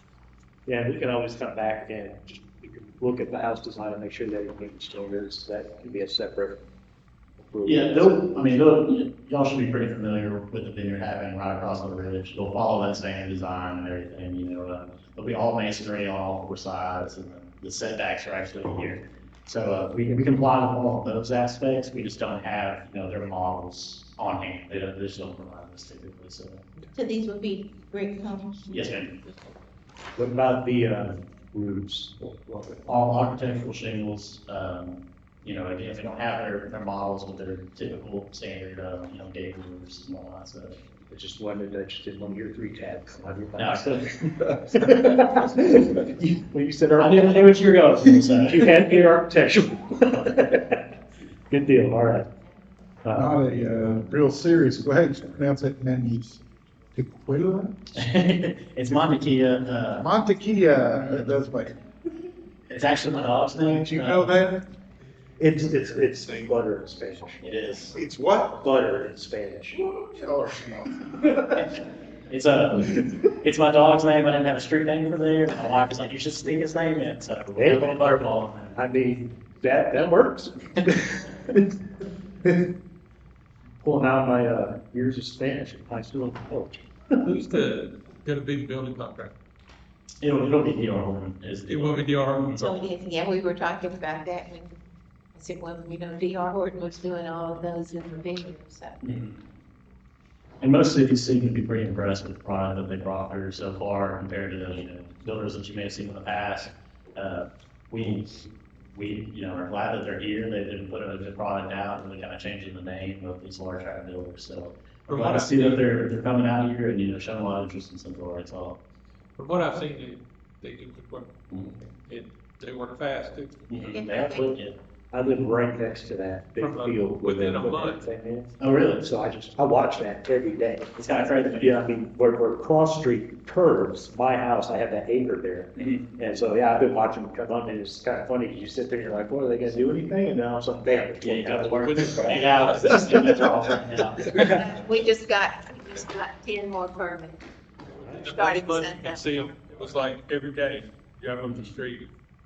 Yeah, we can always come back and just we can look at the house design and make sure that it meets standards. That can be a separate. approval. Yeah, they'll, I mean, they'll, y'all should be pretty familiar with the vineyard having right across the ridge. They'll follow that same design and everything, you know, uh, it'll be all masonry on all four sides and the setbacks are actually here. So, uh, we, we comply with all of those aspects, we just don't have, you know, their models on hand. They don't, they just don't provide us typically, so, So these would be brick homes? yes, ma'am. What about the, uh, roofs? All architectural shingles, um, you know, again, if they don't have their, their models with their typical standard, uh, you know, gable roofs and all that stuff. I just wondered, I just did one of your three tabs. No, so- You- When you said I architecture, didn't know what you were going. So. you had me at architectural. Good deal, all right. Uh, Not a uh, real serious question, pronounce it Maniz. Tequila? it's Montekia. Uh, Montequilla, that's my, it's actually my dog's name. did you Uh, know that? It's, it's, it's butter in Spanish. It is. It's what? Butter in Spanish. Oh, no. It's a. It's my dog's name. I didn't have a street name for there. My wife was like, "You should stick his name uh, in." So Hey. we're going butterball. I mean, that, that works. Pulling out my, uh, years of Spanish in high school and college. Who's the, gonna be the building contractor? It'll, it'll be DR1. Is It will be the arm, So, so, yes, yeah, we were talking about that when, I said, well, you know, DR Horton was doing all of those in the vineyard, so. Mm-hmm. And most cities seem to be pretty impressed with the product that they brought here so far compared to the you know, builders that you may have seen in the past. Uh, we, we, you know, are glad that they're here. They've been putting a good product out and really kind of changing the name of these large iron builders. So we're from glad what to see that I've, they're, they're coming out here and, you know, showing a lot of interest in Central Arkansas. from what I've seen, they, they do good work, Mhm. and they work fast too. They have to look at- I live right next to that big Uh-huh. From a- field. within a month. Oh, really? So I just, I watch that every day. It's kind of crazy. Yeah, I mean, where, where Cross Street curves, my house, I have that acre there. And so, yeah, I've been watching them come up and it's kind of funny, 'cause you sit there and you're like, boy, are they gonna do anything? And now it's like, damn. Yeah, you got to work. Within Eight eight hours. hours. Yeah. We just got, we just got ten more permits. The Starting first month, you Sunday. can see 'em. it was like every day, driving up the street,